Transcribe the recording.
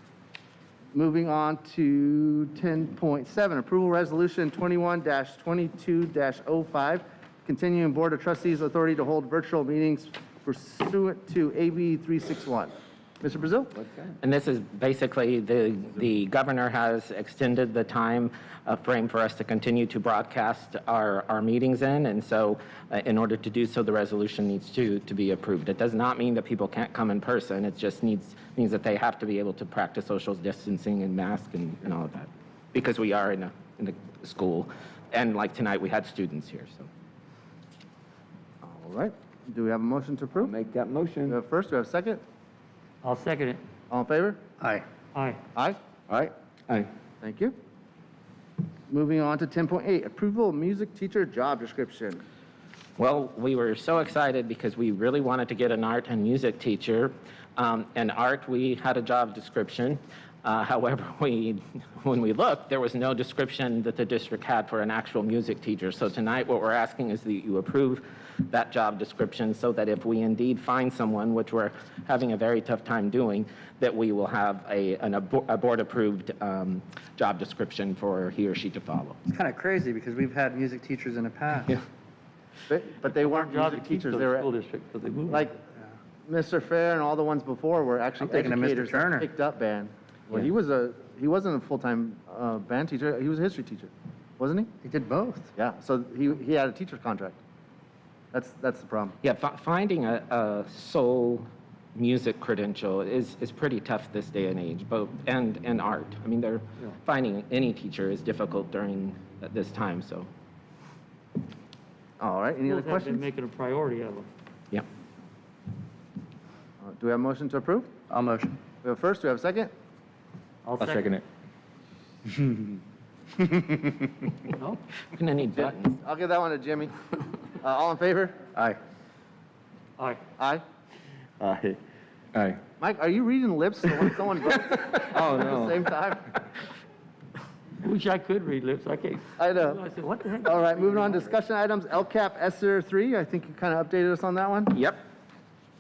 Moving on to 10.7, approval resolution 21-22-05, continuing Board of Trustees authority to hold virtual meetings pursuant to AB 361. Mr. Brazil? And this is basically, the, the governor has extended the time uh, frame for us to continue to broadcast our, our meetings in, and so uh, in order to do so, the resolution needs to, to be approved. It does not mean that people can't come in person, it just needs, means that they have to be able to practice social distancing and mask and, and all of that, because we are in a, in a school, and like tonight, we had students here, so. All right, do we have a motion to approve? Make that We motion. have first, we have second? I'll second it. All in favor? Aye. Aye. Aye? Aye? Aye. Thank you. Moving on to 10.8, approval of music teacher job description. Well, we were so excited because we really wanted to get an art and music teacher. Um, and art, we had a job description. Uh, however, we, when we looked, there was no description that the district had for an actual music teacher. So tonight, what we're asking is that you approve that job description so that if we indeed find someone, which we're having a very tough time doing, that we will have a, an, abo- a board-approved um, job description for he or she to follow. It's kind of crazy because we've had music teachers in the past. But but they weren't Job music to keep teachers, those they were school district, 'cause they moved. Like Mr. Fair and all the ones before were actually I'm thinking of Mr. educators that Turner. picked up band. Well, he was a, he wasn't a full-time uh, band teacher, he was a history teacher, wasn't he? They did both. Yeah, so he, he had a teacher's contract. That's, that's the problem. Yeah, fi- finding a, a soul music credential is, is pretty tough this day and age, both, and, and art. I mean, they're, finding any teacher is difficult during uh, this time, so, All right, any other Schools have been questions? making a priority of them. yeah. Uh, Do we have a motion to approve? I'll motion. We have a first, do we have a second? I'll I'll second second it. it. No? We're gonna need buttons. I'll give that one to Jimmy. Uh, All in favor? Aye. Aye. Aye. Aye. Aye. Mike, are you reading lips to when someone votes at Oh, the no. same time? I Wish I could read lips. I can't. I know. I said, what the heck? All right, moving on, E discussion items, LCAP ESER three, I think you kind of updated us on that one. Yep.